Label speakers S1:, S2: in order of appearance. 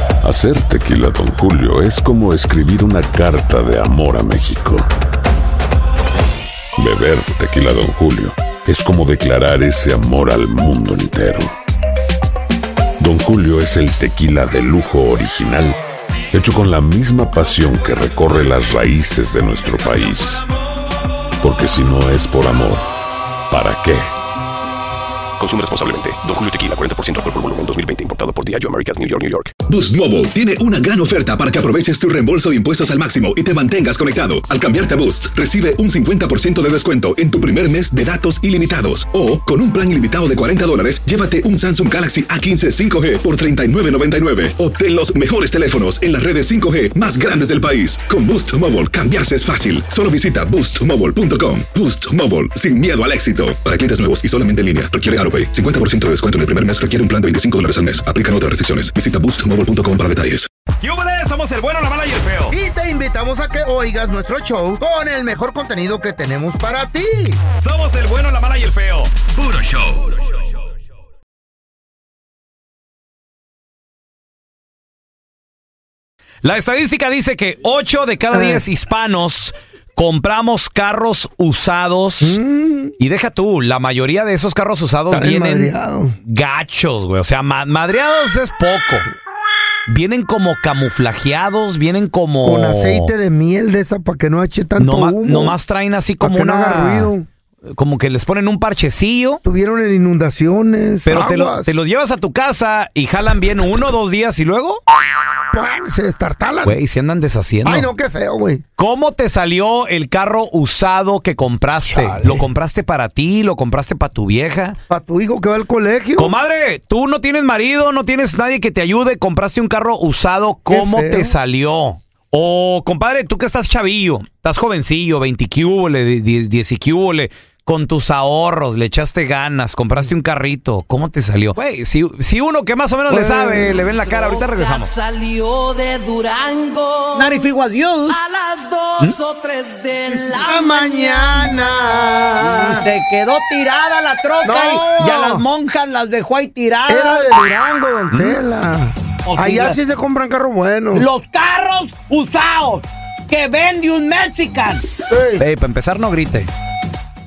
S1: Hacer tequila, Don Julio, es como escribir una carta de amor a México. Beber tequila, Don Julio, es como declarar ese amor al mundo entero. Don Julio es el tequila de lujo original, hecho con la misma pasión que recorre las raíces de nuestro país. Porque si no es por amor, ¿para qué?
S2: Consume responsablemente. Don Julio Tequila, 40% alcohol por volumen, 2020. Importado por Diageo Americas, New York, New York.
S3: Boost Mobile tiene una gran oferta para que aproveches tu reembolso de impuestos al máximo y te mantengas conectado. Al cambiarte a Boost, recibe un 50% de descuento en tu primer mes de datos ilimitados. O, con un plan ilimitado de 40 dólares, llévate un Samsung Galaxy A15 5G por 39.99. Obtén los mejores teléfonos en las redes 5G más grandes del país. Con Boost Mobile, cambiarse es fácil. Solo visita boostmobile.com. Boost Mobile, sin miedo al éxito. Para clientes nuevos y solamente en línea, requiere AroPay. 50% de descuento en el primer mes requiere un plan de 25 dólares al mes. Aplican otras restricciones. Visita boostmobile.com para detalles.
S4: ¡Yúbales! Somos el bueno, la mala y el feo.
S5: Y te invitamos a que oigas nuestro show con el mejor contenido que tenemos para ti.
S4: Somos el bueno, la mala y el feo. Puro show. La estadística dice que 8 de cada 10 hispanos compramos carros usados.
S5: Mm.
S4: Y deja tú, la mayoría de esos carros usados
S5: Está bien
S4: vienen
S5: madreado.
S4: gachos, güey. O sea, ma- madreados es poco. Vienen como camuflajeados, vienen como...
S5: Con aceite de miel de esa para que no eche tanto
S4: Noma-
S5: humo.
S4: nomás traen así
S5: Pa'
S4: como
S5: que no
S4: una...
S5: haga ruido.
S4: Como que les ponen un parchecillo,
S5: Tuvieron en inundaciones.
S4: pero te, lo,
S5: aguas.
S4: te los llevas a tu casa y jalan bien uno o dos días y luego...
S5: ¡Pam! Se destartalan.
S4: Güey, se andan deshaciendo.
S5: Ay, no, qué feo, güey.
S4: ¿Cómo te salió el carro usado que compraste?
S5: Chale.
S4: ¿Lo compraste para ti? ¿Lo compraste para tu vieja?
S5: Para tu hijo que va al colegio.
S4: Comadre, tú no tienes marido, no tienes nadie que te ayude, compraste un carro usado, ¿cómo
S5: feo.
S4: te salió? O, compadre, tú que estás chavillo, estás jovencillo, 20 cúbole, 10 10 y cúbole, con tus ahorros, le echaste ganas, compraste un carrito, ¿cómo te salió? Güey, si, si uno que más o menos
S5: Güey.
S4: le sabe, le ven la cara, ahorita regresamos.
S6: Salió de Durango
S5: Narifigo a Dios.
S6: a las
S4: ¿Mm?
S6: dos o tres de la
S5: mañana.
S7: Se quedó tirada la troca
S5: Ah. No.
S7: y, y a las monjas las dejó ahí
S5: Era
S7: tiradas. Mm.
S5: de Durango,
S4: ¿Mm?
S5: don Tela.
S7: O
S5: Allá
S7: sea,
S5: sí se compran carros buenos.
S7: Los carros usados que vende un mexican
S5: Ey,
S4: Ey, para empezar, no grite.